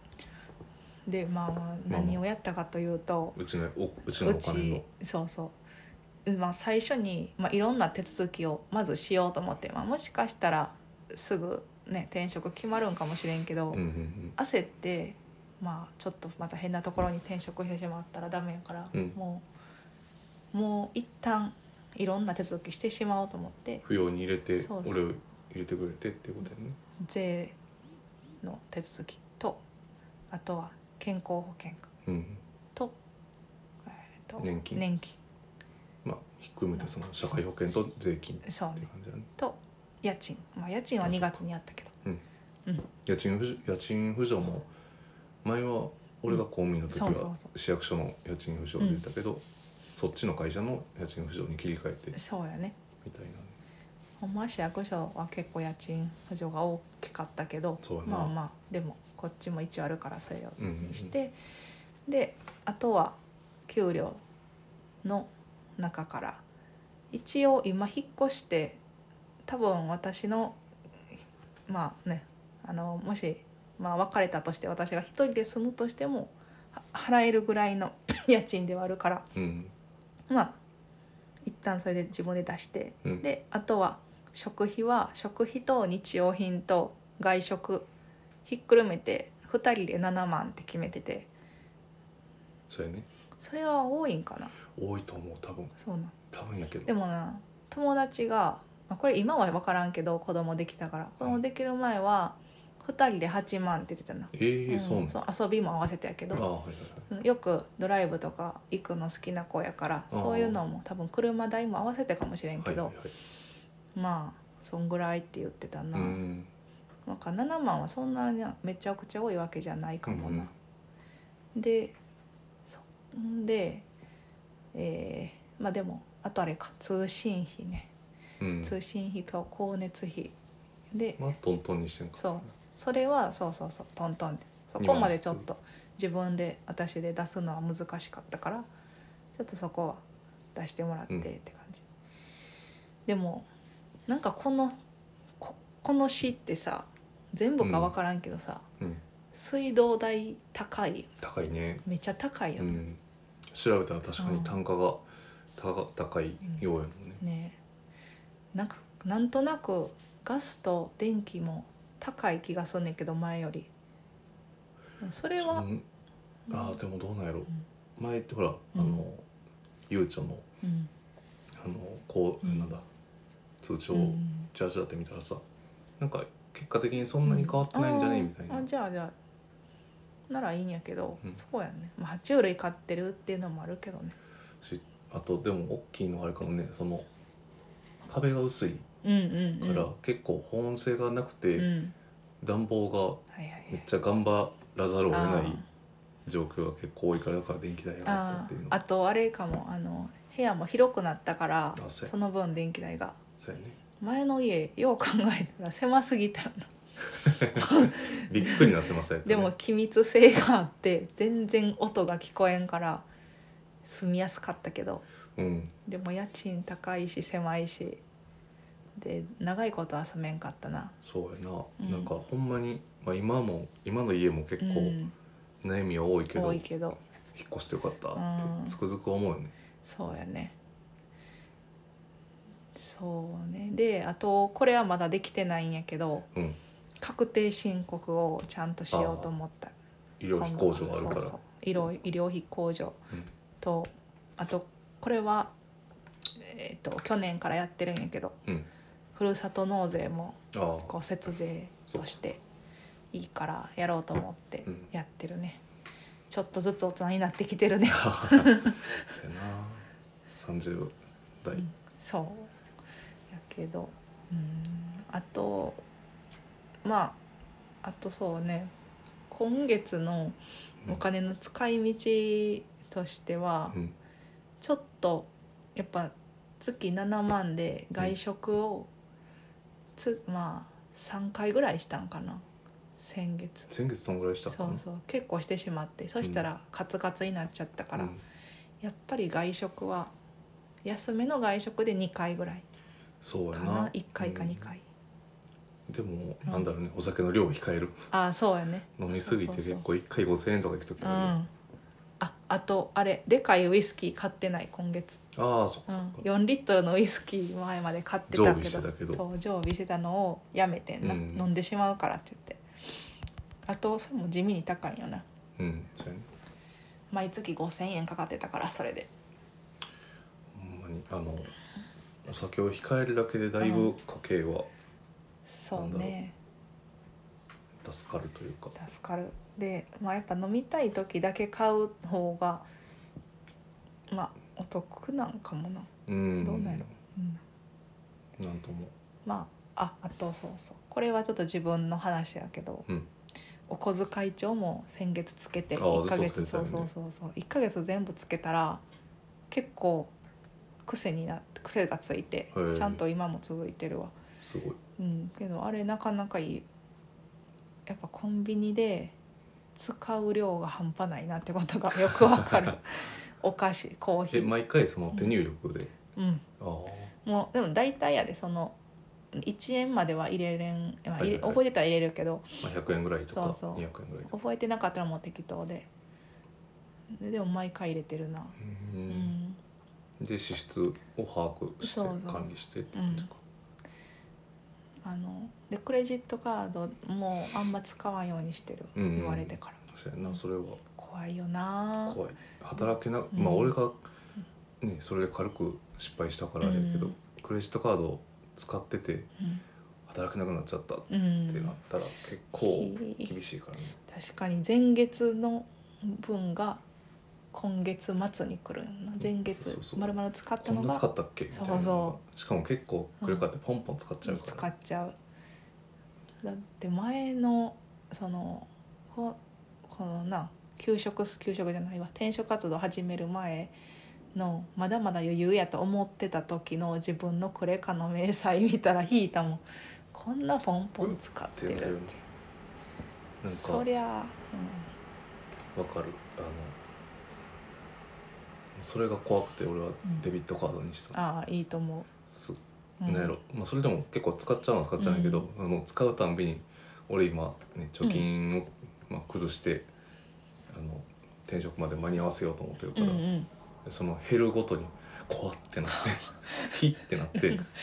でまあまあまあ何をやったかというと、うちのおうちのおう金ちのそうそう、まあ、最初に、まあ、いろんな手続きをまずしようと思って、まあ、もしかしたらすぐね転職決まるんかもしれんけど、うんうん焦ってまあちょっとまた変なところに転職してしまったらダメやから、うんもうもう一旦いろんな手続きしてしまおうと思ってうん扶養に入れてそうそう俺を入れてくれてっていうことやね税の手続きとあとは健康保険うんと,、えーと年金年金まあひっくるめてその社会保険と税金ってそうね感じだねと家賃まあ家賃は2月にあったけど家賃不助家賃扶助も前は俺が公務員の時そうそはうそ市役所の家賃扶助が出たけど、そっちの会社の家賃扶助に切り替えてうそうやねみたいなねほんまは市役所は結構家賃補助が大きかったけどそうやなまあまあでもこっちも一応あるからそれをうんうんうんして、であとは給料の中から一応今引っ越して多分私のまあねあのもし、まあ、別れたとして私が一人で住むとしてもは払えるぐらいの 家賃ではあるからうんまあ一旦それで自分で出してうんであとは食費は食費と日用品と外食ひっくるめて2人で7万って決めててそれねそれは多いんかな多いと思う多分そうなん多分やけどでもな友達がまあこれ今は分からんけど子供できたから子供できる前は2人で8万って言ってたな、ええうんそうなんそう遊びも合わせてやけああどはいはいはいよくドライブとか行くの好きな子やからあーそういうのも多分車代も合わせてかもしれんけど、はいはいはいまあそんぐらいって言ってたな、うんなんか7万はそんなにめちゃくちゃ多いわけじゃないかもな、でそんでえーまあでもあとあれか通信費ね、うん通信費と光熱費でまあトントンにしてんかそうそれはそうそうそうトントンでそこまでちょっと自分で私で出すのは難しかったからちょっとそこは出してもらってうっんて感じ、でもなんかこのここの市ってさ全部か分からんけどさ、うん水道代高い高いねめっちゃ高いようね,、ん調べたら確かに単価が高高いようやもんねねえなんかなんとなくガスと電気も高い気がすんねんけど前よりそれはそんあーでもどうなんやろ、ん前ってほら、あうのゆうちょのうんあのこう、うんなんだ通帳うんうをんジャージャーって見たらさなんか結果的にそんなに変わってないんじゃね、うんみたいあなーあじゃあじゃあならいいんやけど、うんそうやね、まあ、爬虫類飼ってるっていうのもあるけどねしあとでも大きいのはあれかもねその壁が薄いうんうん、うかん、ら、結構保温性がなくて、うん暖房はいはいがめっはいちゃ頑張らざるを得あない状況が結構多いからだから電気代上がったっあていうのーあとあれかもあの部屋も広くなったからあそうやその分電気代がそうやね前の家よう考えたら狭すぎたよなびっくりなせません、ね、でも気密性があって全然音が聞こえんから住みやすかったけどうんでも家賃高いし狭いしで長いことは住めんかったなそうやな、うんなんかほんまに、まあ、今も今の家も結う構ん悩みは多いけど、多い引っけど越してよかったっうんてつくづく思うよね、そうやねそうねであとこれはまだできてないんやけどうん、確定申告をちゃんとしようと思った医療費控除があるからそうそう医療医療費控除うんと、あとこれは、えー、と去年からやってるんやけどうんふるさと納税もああこう節税としていいからやろうと思ってうんやってるね、ちょっとずつ大人になってきてるね そうやな30代、うんそうやけどうんあとまああとそうね今月のお金の使い道としては、うんちょっとやっぱ月7万で外食をつ、まあ3回ぐらいしたんかな先月先月そんぐらいしたかそなうそう結構してしまってそしたらカツカツになっちゃったから、うんやっぱり外食は安めの外食で2回ぐらいそうやかなな1回か2うん回、でも、うんなんだろうねお酒の量を控えるああそうやね飲みすぎてそうそうそう結構1回5000円とかいく時うんあるよああとあれでかいウイスキー買ってない今月ああそっうかそんっ、か、 4リットルのウイスキー前まで買ってた常備けしてどたけどそう常備してたのをやめてんな、うん飲んでしまうからって言ってあとそれも地味に高いよなうんそうやね毎月5,000円かかってたからそれでほんまにあのお酒を控えるだけでだいぶ家計はそうね助かるというか、助かるでまあやっぱ飲みたい時だけ買う方がまあお得なんかもな、うん、どうなんやろうんなんともまあああとそうそうこれはちょっと自分の話やけど、うんお小遣い帳も先月つけてあ1ヶず月っとつけそてたうそよねうそうそう1ヶ月全部つけたら結構癖になって癖がついてへえちゃんと今も続いてるわ。すごいうん、けどあれなかなかいいやっぱコンビニで使う量が半端ないなってことがよくわか るお菓子コーヒえー、毎回その手入力で、うん、あもうでも大体やでその1円までは入れれん、まあはい入れはいはい覚えてたら入れるけどあ、まあ、100円ぐらいとかそうそう200円ぐらいとか覚えてなかったらもう適当でででも毎回入れてるな、ううんん、で支出を把握してそうそう管理してってことかあのでクレジットカードもあんま使わんようにしてる、うん言われてからそうやなそれは怖いよな怖い働けな、んまあ俺がねそれで軽く失敗したからあれやけど、うんクレジットカードを使ってて働けなくなっちゃったっうん、うん、てなったら結構厳しいからね、確かに前月の分が今月末に来るよな前そう月そうそうまるまる使ったこのんな使がったっけみたいなそうそしかも結構クレカってポンポン使っちゃうから、使っちゃうだって前のそのここのな給食給食じゃないわ転職活動始める前のまだまだ余裕やと思ってた時の自分のクレカの明細見たら引いたもんこんなポンポン使っうてるっんっててなるよねなんかそりゃ、わかるあのそれが怖くて俺はデビットカードにしうん、た、ああいいと思すう、うん、なんやろ、まあ、それでも結構使っちゃうのは使っちゃうんやけど、あの使うたんびに俺今、ね、貯金を、まあ、崩してあの転職まで間に合わせようと思ってるかうら、んうんその減るごとに怖ってな ってひってなって